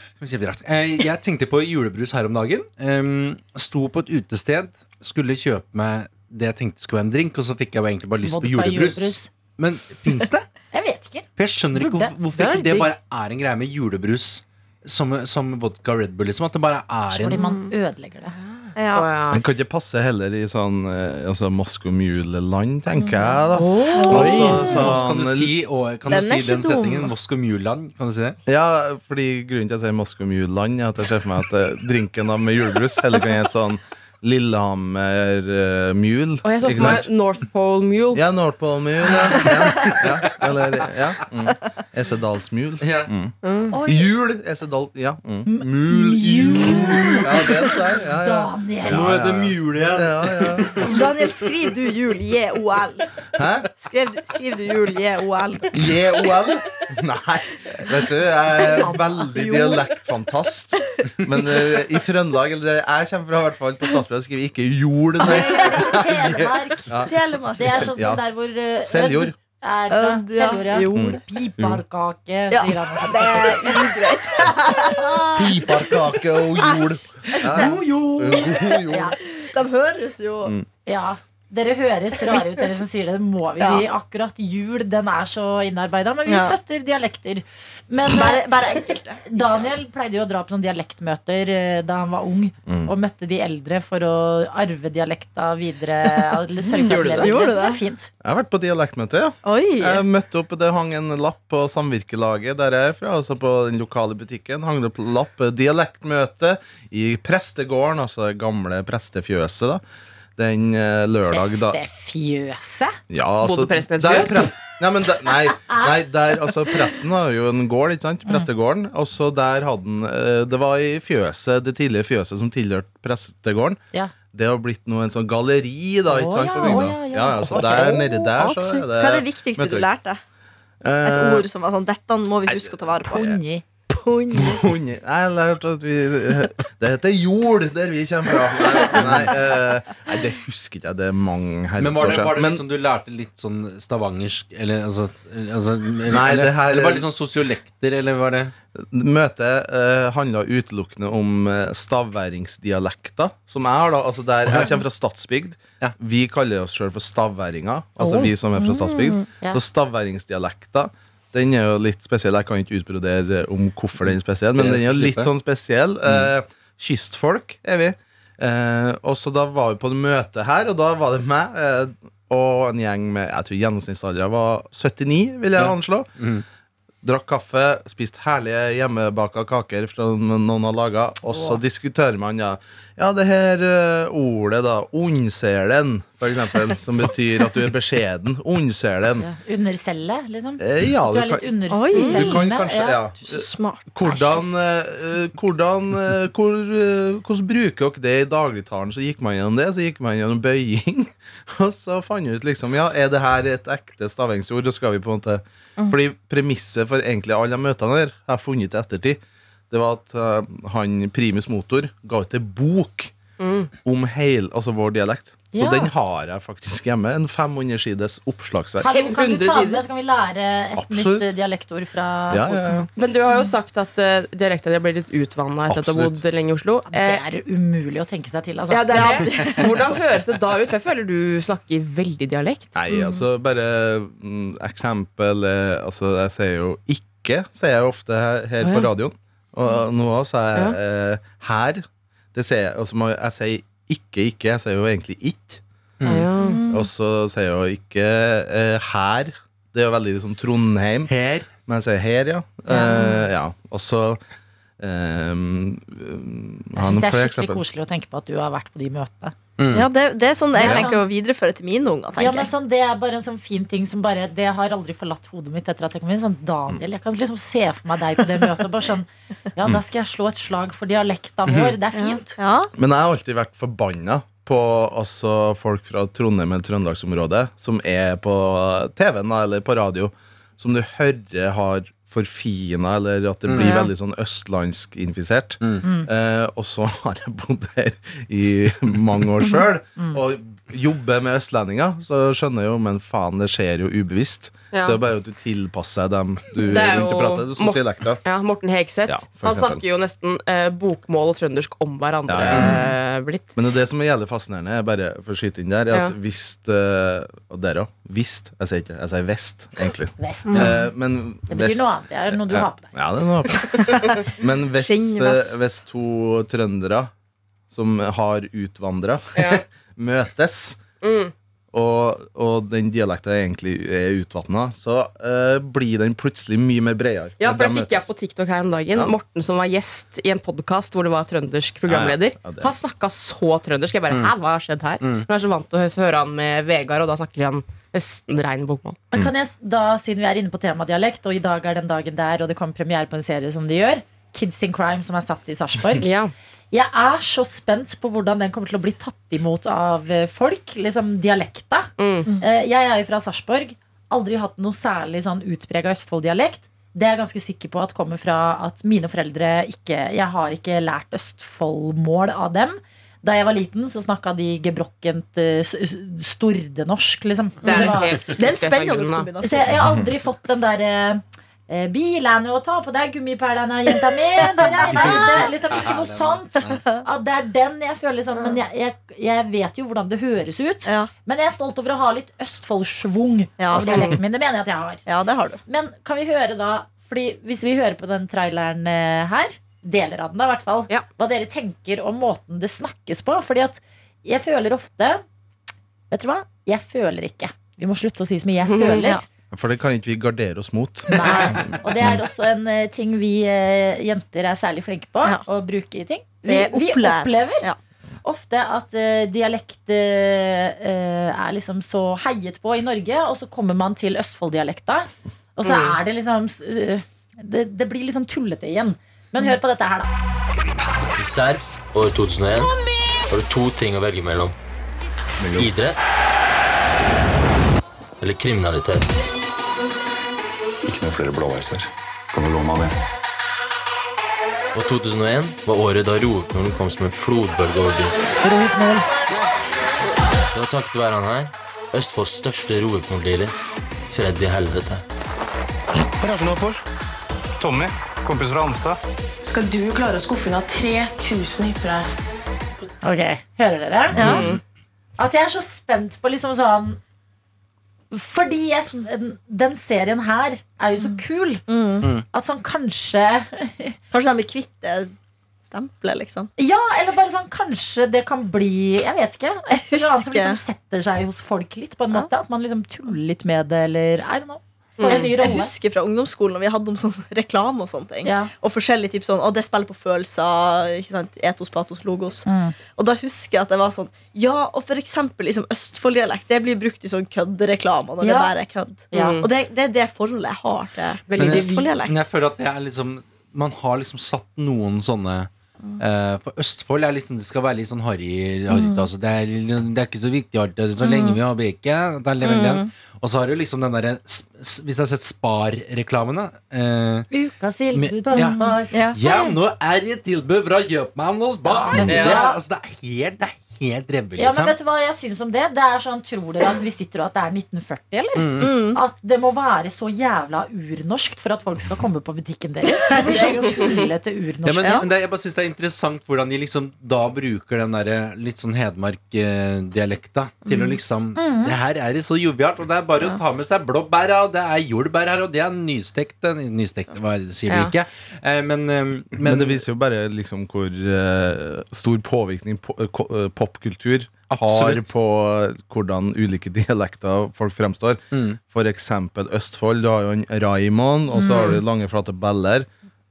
Kjemperart. Eh, Jeg tenkte på julebrus her om dagen. Em, Sto på et utested, skulle kjøpe meg det jeg tenkte skulle være en drink, og så fikk jeg jo egentlig bare lyst på Vodka, julebrus. julebrus. Men fins det? Jeg vet ikke. For jeg skjønner ikke Burde. hvorfor, hvorfor ikke det bare er en greie med julebrus som, som vodka Red Bull. Liksom, at det bare er Fordi en man ødelegger det. Ja. Å, ja. Den kan ikke passe heller i sånn eh, altså, Moskomule-land, tenker jeg, Mm. da. Oi. Altså, Kan du sånn- si, og, kan Den du er si ikke den dum. setningen? Moscow Mulan, kan du si det? Ja, fordi grunnen til at jeg sier Moskomule-land, er at jeg ser for meg at eh, drinken da med julebrus heller kan hete sånn Lillehammer-mule. Og jeg så for meg North Pole Mule. Ja, Nordpål-mule. Ja, ja, eller ja. Mm. Esedalsmule. Ja. Mm. Oi. Jul! Esedal... Ja. Mm. Mul. Ja, det der. Ja, ja. Daniel! Nå er det mule igjen. ja, ja. Daniel, skriv du jul, J-O-L. Hæ? Skrev du- Skriv du jul, E J-O-L. JOL? Nei. Vet du, jeg er veldig Jo. dialektfantast. Men eh, i Trøndelag, eller der jeg kommer fra, i hvert fall på Statsbrevet, skriver vi ikke jol. Nei. Telemark. Telemark. Det er sånn som Ja. der hvor eh, Seljord. Ødd Er fra. Ødd, ja. Seljord, ja. Jord. Piparkake, Ja. sier han. Det er ugreit. Piparkake og jol. Ah. Jeg synes det- God jol. Ja. De høres jo Ja. Dere høres rare ut, dere som sier det. Det må vi Ja. si. Akkurat jul, den er så innarbeida. Men vi Ja. støtter dialekter. Men eh, Bare, bare enkelte. Daniel pleide jo å dra på sånne dialektmøter eh, da han var ung, Mm. og møtte de eldre for å arve dialekta videre. Eller sørge for at de Gjorde du det? levde. Gjorde du Det er det? fint. Jeg har vært på dialektmøte, ja. Oi! Jeg møtte opp, Det hang en lapp på samvirkelaget der jeg er fra. altså På den lokale butikken hang det opp lapp eh, 'Dialektmøte' i prestegården, altså det gamle prestefjøset, da. Den eh, lørdag da Prestefjøset? ja, altså, Bodde presten i et der fjøs? pres- Nei, men der, nei, Ah. nei, der, altså presten har jo en gård, ikke sant? Prestegården. Og så der hadde han eh, Det var i fjøset, det tidligere fjøset som tilhørte prestegården. Ja. Det har blitt noe, en sånn galleri, da, Å, ikke sant? ja, på bygda. å, ja, ja. ja, ja, så der nede der, så er det Hva er det viktigste du lærte? Et Eh, ord som var sånn Dette må vi huske å ta vare på. Unni. Pony. Ponni Nei, jeg lærte at vi Det heter jord, der vi kommer fra. Nei, nei, eh, nei det husker ikke jeg. Det er mange Men var det, var herrens år siden. det Men- liksom du lærte litt sånn stavangersk Eller altså, altså eller, Nei, det her- eller var det litt sånn sosiolekter, eller var det Møtet eh, handla utelukkende om eh, stavværingsdialekter. Som jeg har, da. Altså der, jeg kommer fra Stadsbygd. Ja. Vi kaller oss sjøl for stavværinger. Altså Åh. vi som er fra Stadsbygd. ja. Så stavværingsdialekter den er jo litt spesiell. Jeg kan ikke utbrodere om hvorfor den er spesiell, men Det er Mm. den er jo litt slippe. sånn spesiell. Eh, kystfolk er vi. Eh, og så da var vi på et møte her, og da var det meg eh, og en gjeng med Jeg tror gjennomsnittsalderen var 79, vil jeg Ja. anslå. Drakk kaffe, spiste herlige hjemmebaka kaker som noen har laga. Og så diskuterer man ja, ja det her eh, ordet, da. Ondselen, for eksempel. Som betyr at du er beskjeden. Ondselen. Ja. Undercelle, liksom? Eh, ja, At du er kan- litt under Oi. du kan cellene? kanskje, Ja. ja. Du er så smart. Hvordan, eh, eh, hvordan, eh, hvor, eh, hvordan bruker dere det i dagligtalen? Så gikk man gjennom det, så gikk man gjennom bøying. Og så fant vi ut liksom, ja, er det her et ekte stavingsord? Så skal vi på en måte Mm. Fordi premisset for egentlig alle de møtene der har jeg funnet i ettertid. Det var at eh, han primus motor ga ut ei bok om heil, altså vår dialekt. Så Mm. Ja. den har jeg faktisk hjemme. En 500 sides oppslagsverk. Hallo, kan du 100 ta med sider. det, så kan vi lære et Absolutt. nytt eh, dialektord fra Ja, ja, Fosen. ja. Men du har jo sagt at uh, dialekta di blir litt utvanna etter at du har Absolutt. bodd lenge i Oslo. Det Eh, er umulig å tenke seg til, altså. ja, det er det. Hvordan høres det da ut? For jeg føler du snakker veldig dialekt. Nei, altså bare mm, eksempel eh, Altså, jeg sier jo ikke, sier jeg ofte her, her Å, på ja. radioen. Og nå også er jeg eh, her. Det sier jeg, altså, må- jeg sier ikke ikke, jeg sier jo egentlig ikke. Ja. Og så sier jeg jo ikke eh, her. Det er jo veldig sånn Trondheim. Her? Men jeg sier her, ja. Eh, ja. Og så ehm, um, Jeg ha synes noen det er skikkelig flere eksempel. koselig å tenke på at du har vært på de møtene. Ja, det, det er sånn jeg Ja. tenker å videreføre til mine unger. Ja, tenker men jeg sånn, Det er bare en sånn fin ting som bare Det har aldri forlatt hodet mitt etter at jeg kom inn. Sånn, Daniel, jeg kan liksom se for meg deg på det møtet. Og bare sånn, ja, da skal jeg slå et slag for dialekta vår. Det er fint. Ja, Men jeg har alltid vært forbanna på altså, folk fra Trondheim eller Trøndelagsområdet som er på TV-en da, eller på radio, som du hører har forfina, eller at det blir Mm. Ja. Mm. veldig sånn østlandsk-infisert. Eh, og så har jeg bodd her i mange år sjøl Mm. og jobber med østlendinger, så skjønner jeg jo Men faen, det skjer jo ubevisst. Ja. Det er bare at du tilpasser deg dem du Det er rundt og jo- prater. Det er sånn Mor- dialekter. Ja, Morten Hegseth. Ja, for han eksempel. snakker jo nesten eh, bokmål og trøndersk om hverandre Ja, eh, blitt. Men det er det som er jævlig fascinerende, jeg bare for å skyte inn der, er at Ja. hvis eh, Og dere òg. Visst. Jeg sier ikke Jeg sier vest, egentlig. Vest. Eh, men Det betyr noe annet. Det er noe du ja. har på deg. Ja, det er noe jeg har på meg. Men hvis, Skinn vest. eh, hvis to trøndere som har utvandra, Ja. møtes Mm. og, og den dialekten egentlig er utvatna, så eh, blir den plutselig mye mer bredere. Ja, for når det de fikk jeg møtes. på TikTok her om dagen. Ja. Morten som var gjest i en podkast hvor det var trøndersk Ja, programleder. ja, ja, det- Mm. Han snakka så trøndersk. Jeg bare, hæ, hva har skjedd her? For Jeg er så vant til å hø- høre han med Vegard, og da snakker han nesten rein bokmål. Men kan jeg, s- da, Siden vi er inne på tema dialekt, og i dag er den dagen der, og det kommer premiere på en serie som de gjør, Kids in Crime, som er satt i Sarpsborg. Ja. Jeg er så spent på hvordan den kommer til å bli tatt imot av eh, folk. Liksom dialekta. Mm. Eh, Jeg er jo fra Sarpsborg. Aldri hatt noe særlig sånn utprega Østfold-dialekt. Det er jeg ganske sikker på at kommer fra at mine foreldre ikke Jeg har ikke lært Østfoldmål av dem. Da jeg var liten, så snakka de gebrokkent eh, s- s- stordenorsk, liksom. Mm. Det er var- helt sikkert Det er en det som er spennende grunnen, da. så kombinasjon. jeg, jeg har aldri fått den der eh, eh, bilene og ta på deg gummiperlene, jenta mi. Det regner ute. Liksom ikke noe sånt. At det er den jeg føler liksom Men jeg, jeg, jeg vet jo hvordan det høres ut. Ja, Men jeg er stolt over å ha litt Østfold-schwung Ja. over dialekten min. Det mener jeg at jeg har. ja det har du. Men kan vi høre da Fordi hvis vi hører på den traileren eh, her Deler av den da i hvert fall Ja. Hva dere tenker om måten det snakkes på Fordi at jeg føler ofte Vet du hva? Jeg føler ikke Vi må slutte å si så mye jeg føler Ja. For det kan ikke vi gardere oss mot. Nei. Og det er også en eh, ting vi eh, jenter er særlig flinke på Ja. Å bruke i ting Vi, Det vi opplever. opplever Ja. Ofte at eh, dialekt eh, eh, er liksom så heiet på i Norge Og så kommer man til Østfold-dialekta Og så Mm. er det liksom s- eh, det, det blir liksom tullete igjen Men hør på dette her da I Serb år 2001 har du to ting å velge mellom. Idrett eller kriminalitet. Ikke noe flere blåveiser. Kan du love meg det? Og 2001 var året da roeknolen kom som en flodbølge over byen. Det var takket være han her, Østfolds største roeknoldealer, Freddy Helvete. Tommy, kompis fra Anstad. Skal du klare å skuffe unna 3000 hippere? Ok, hører dere? At jeg er så spent på liksom sånn Fordi jeg, s- den serien her er jo Mm. så kul At sånn kanskje Kanskje de blir kvitt det stempelet, liksom. Ja, eller bare sånn, kanskje det kan bli Jeg vet ikke. Et eller annet som Husker- liksom setter seg hos folk litt, på en måte. At man liksom tuller litt med det, eller I don't know. Får en ny Mm. Jeg rolle. husker fra ungdomsskolen når vi hadde om sånn reklame og sånne ting. Ja. Og forskjellig typ sånn, å det spiller på følelser, ikke sant, etos, patos, logos. Mm. Og da husker jeg at det var sånn, ja, og for eksempel liksom Østfold-dialekt, det blir brukt i sånn køddereklamer når Ja. det bare er kødd. Ja. Og det, det er det forholdet jeg har til Men jeg, Østfold-dialekt. men jeg føler at det er liksom Man har liksom satt noen sånne eh, For Østfold er liksom Det skal være litt sånn harry harryt, altså. det, er, det er ikke så viktig alt, Så lenge vi har bacon det er veldig igjen. Og så har du liksom den derre s- s- Hvis du har sett Spar-reklamene eh, Ukas Men- tilbud på ja. Spar. Ja. Ja, nå er det tilbud fra kjøpmannen hos Spar! Det, er- Ja. altså, det er helt, det er helt rebbe, Ja, men liksom. vet du hva jeg syns om det? Det er sånn, Tror dere at vi sitter og at det er 1940, eller? Mm. At det må være så jævla urnorskt for at folk skal komme på butikken deres? Det blir sånn tullete urnorsk. Ja, men, Ja. men det, jeg bare synes det er interessant hvordan de liksom da bruker den der litt sånn Hedmark-dialekta til å liksom Det her er så jovialt, og det er bare å ta med seg blåbær og det er jordbær her, og det er nystekt eh, Nystekt, hva er det, sier Ja. du ikke? Eh, men, eh, men, Men det viser jo bare liksom hvor eh, stor påvirkning po eh, ko- eh, popkultur har Absolutt. på eh, hvordan ulike dialekter folk fremstår. Mm. For eksempel Østfold. Du har jo en Raymond, og så Mm. har du lange, flate beller.